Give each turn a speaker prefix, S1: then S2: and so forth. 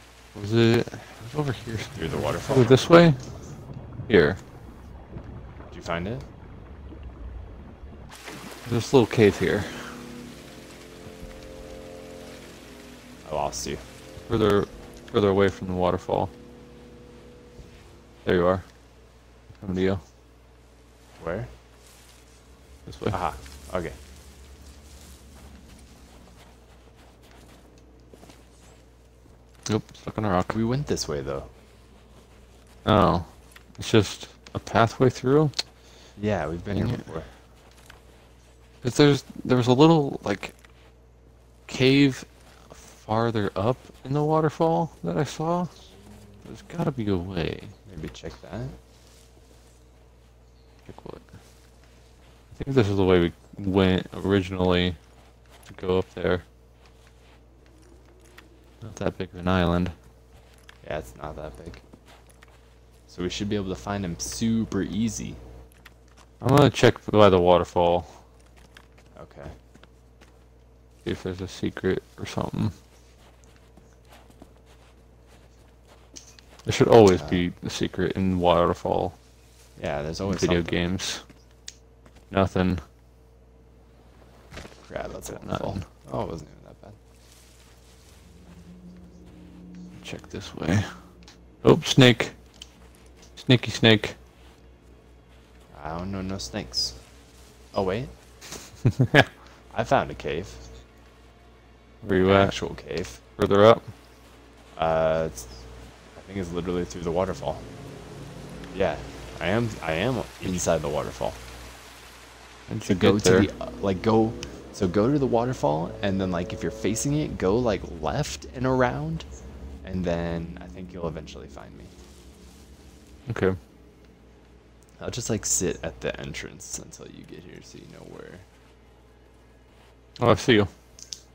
S1: Was it, it was over here?
S2: Through the waterfall.
S1: This way? Here.
S2: Did you find it?
S1: This little cave here.
S2: I lost you.
S1: Further, further away from the waterfall. There you are. Coming to you.
S2: Where?
S1: This way.
S2: Aha. Okay.
S1: Nope, stuck on a rock.
S2: We went this way though.
S1: Oh. It's just a pathway through?
S2: Yeah, we've been
S1: Dang
S2: here
S1: it. Cause there's there was a little like cave farther up in the waterfall that I saw. There's gotta be a way.
S2: Maybe check that.
S1: Like what? I think this is the way we went originally to go up there. Not that big of an island.
S2: Yeah, it's not that big. So we should be able to find him super easy.
S1: I'm gonna check by the waterfall. See if there's a secret or something. There should always
S2: Uh,
S1: be a secret in waterfall
S2: Yeah, there's always
S1: video
S2: something.
S1: games. Nothing.
S2: Crap, that's a
S1: Nothing.
S2: Oh, it wasn't even that bad.
S1: Check this way. Oh, snake. Snaky snake.
S2: I don't know no snakes. Oh wait, I found a cave.
S1: Where you at?
S2: actual cave.
S1: Further up?
S2: Uh, it's, I think it's literally through the waterfall. Yeah, I am. I am inside the waterfall.
S1: How'd
S2: So go
S1: get
S2: to the uh, like go. So go to the waterfall, and then like if you're facing it, go like left and around, and then I think you'll eventually find me.
S1: Okay.
S2: I'll just like sit at the entrance until you get here, so you know where.
S1: Oh, I see you.